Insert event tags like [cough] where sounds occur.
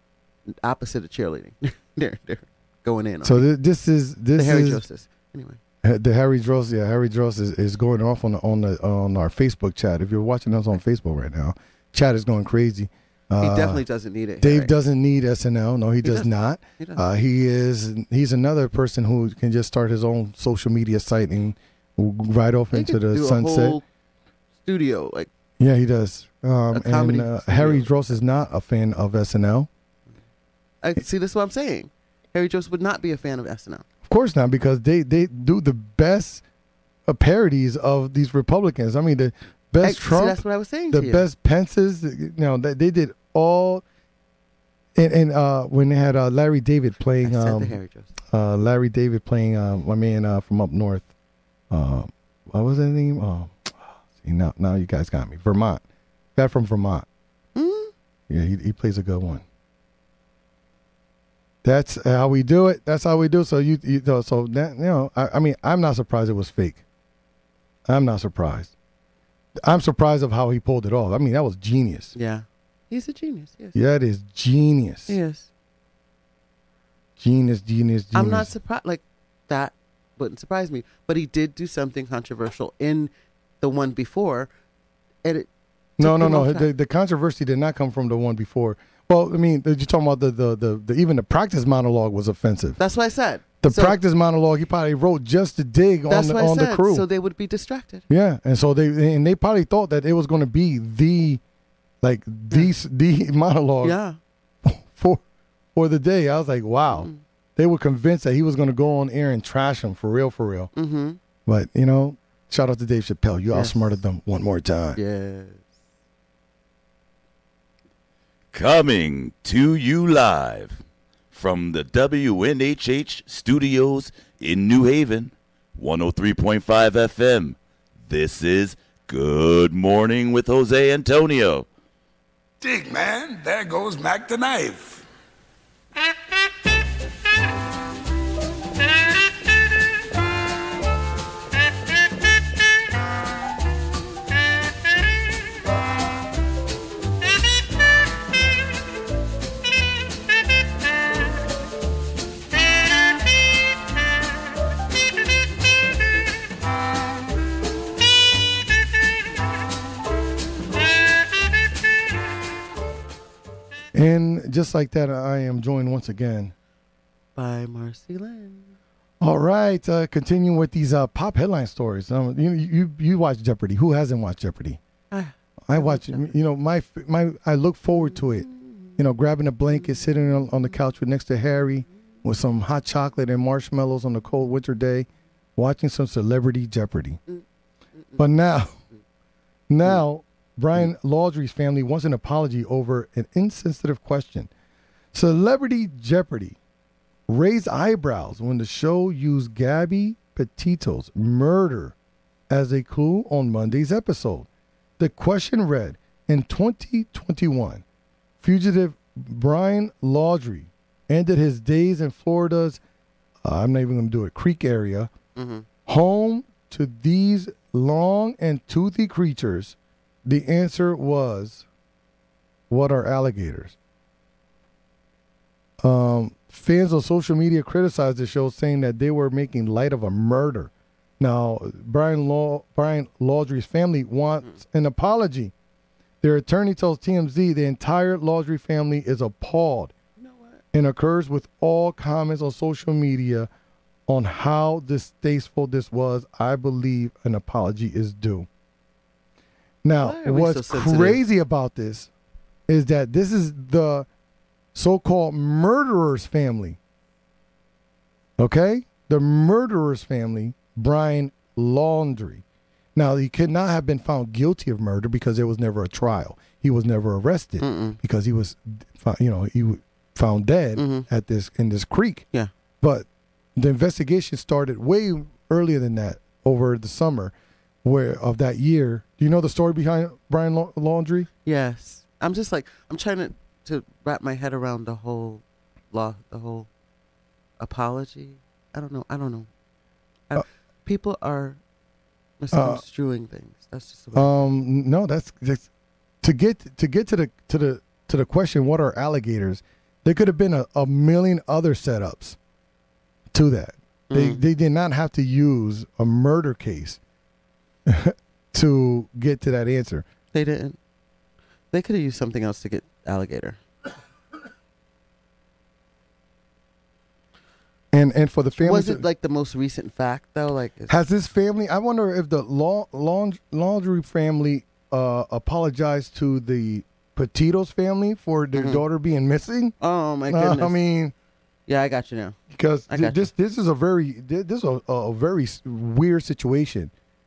opposite of cheerleading. [laughs] they're they're going in. so. on Th- this is the this Harry is Justice. Anyway, Uh, The Harry Dross, yeah, Harry Dross is, is going off on the, on the on our Facebook chat. If you're watching us on Facebook right now, chat is going crazy. Uh, he definitely doesn't need it. Dave Harry. doesn't need SNL. No, he, does doesn't. not. He doesn't. Uh, he is he's another person who can just start his own social media site and ride off They into could the do a sunset. whole studio like Yeah, he does. Um, and comedy uh, studio. Harry Dross is not a fan of SNL. I see. This is what I'm saying. Harry Joseph would not be a fan of SNL. Of course not, because they they do the best uh, parodies of these Republicans. I mean, the Ex- best see, Trump, that's what I was saying the to you. best Pence's. You know, they, they did all. And, and uh, when they had uh, Larry David I playing, said um, the Harry Joseph. uh, Larry David playing uh, my man uh, from up north. Uh, what was his name? Oh, see, now, now you guys got me. Vermont. Guy from Vermont. Mm-hmm. Yeah, he, he plays a good one. That's how we do it. That's how we do. it. So you, you know, so that you know, I, I mean, I'm not surprised it was fake. I'm not surprised. I'm surprised of how he pulled it off. I mean, that was genius. Yeah. He's a genius. Yes. Yeah, that is genius. Yes. Genius, genius, genius. I'm not surprised. Like, that wouldn't surprise me. But he did do something controversial in the one before. And it. No, took no, him no. off The, track. the controversy did not come from the one before. Well, I mean, you're talking about the the, the, the even the practice monologue was offensive. That's what I said. The So practice monologue he probably wrote just to dig on That's the what I on said. the crew. So they would be distracted. yeah, and so they and they probably thought that it was going to be the like these the [laughs] monologue Yeah. for for the day. I was like, wow. Mm-hmm. They were convinced that he was going to go on air and trash him for real, for real. Mm-hmm. But you know, shout out to Dave Chappelle. You Yes. outsmarted them one more time. Yeah. Coming to you live from the WNHH studios in New Haven, 103.5 FM. This is Good Morning with Jose Antonio. Dig, man, there goes Mac the knife. And just like that, I am joined once again. By Marcy Lynn. All right, uh, continuing with these uh, pop headline stories. Um, you, you you watch Jeopardy. Who hasn't watched Jeopardy? Ah, I watch. You know, my my I look forward to it. You know, grabbing a blanket, sitting on, on the couch with next to Harry, with some hot chocolate and marshmallows on a cold winter day, watching some celebrity Jeopardy. But now, now Brian Laundrie's family wants an apology over an insensitive question. Celebrity Jeopardy raised eyebrows when the show used Gabby Petito's murder as a clue on Monday's episode. The question read In 2021, fugitive Brian Laudry ended his days in Florida's, uh, I'm not even going to do it, Creek area, home to these long and toothy creatures. The answer was, What are alligators? fans on social media criticized the show, saying that they were making light of a murder. Now, Brian Law Brian Laudrie's family wants an apology. Their attorney tells TMZ the entire Laudrie family is appalled and occurs with all comments on social media on how distasteful this was. I believe an apology is due. Now, Why are we what's so sensitive? crazy about this is that this is the so-called murderer's family. Okay? The murderer's family, Brian Laundry. Now, he could not have been found guilty of murder because there was never a trial. He was never arrested because he was, fi- you know, he was found dead at this in this creek. Yeah. But the investigation started way earlier than that over the summer, where of that year. Do you know the story behind Brian Lau- Laundry? Yes. I'm just like I'm trying to to wrap my head around the whole law, the whole apology. I don't know. I don't know. I, Uh, people are misconstruing things. That's just the way. Um, no, that's, that's to get to get to the to the to the question. What are alligators? There could have been a, a million other setups to that. They Mm. they did not have to use a murder case [laughs] to get to that answer. they didn't. They could have used something else to get alligator. And and for the family, Was to- it like the most recent fact though? Like is- has this family? I wonder if the law laund- laundry family uh, apologized to the Petitos family for their daughter being missing. Oh Mm-hmm. my [laughs] Uh, goodness. I mean, Yeah, I got you now. because I thi- gotcha. this this is a very thi- this is a, a very s- weird situation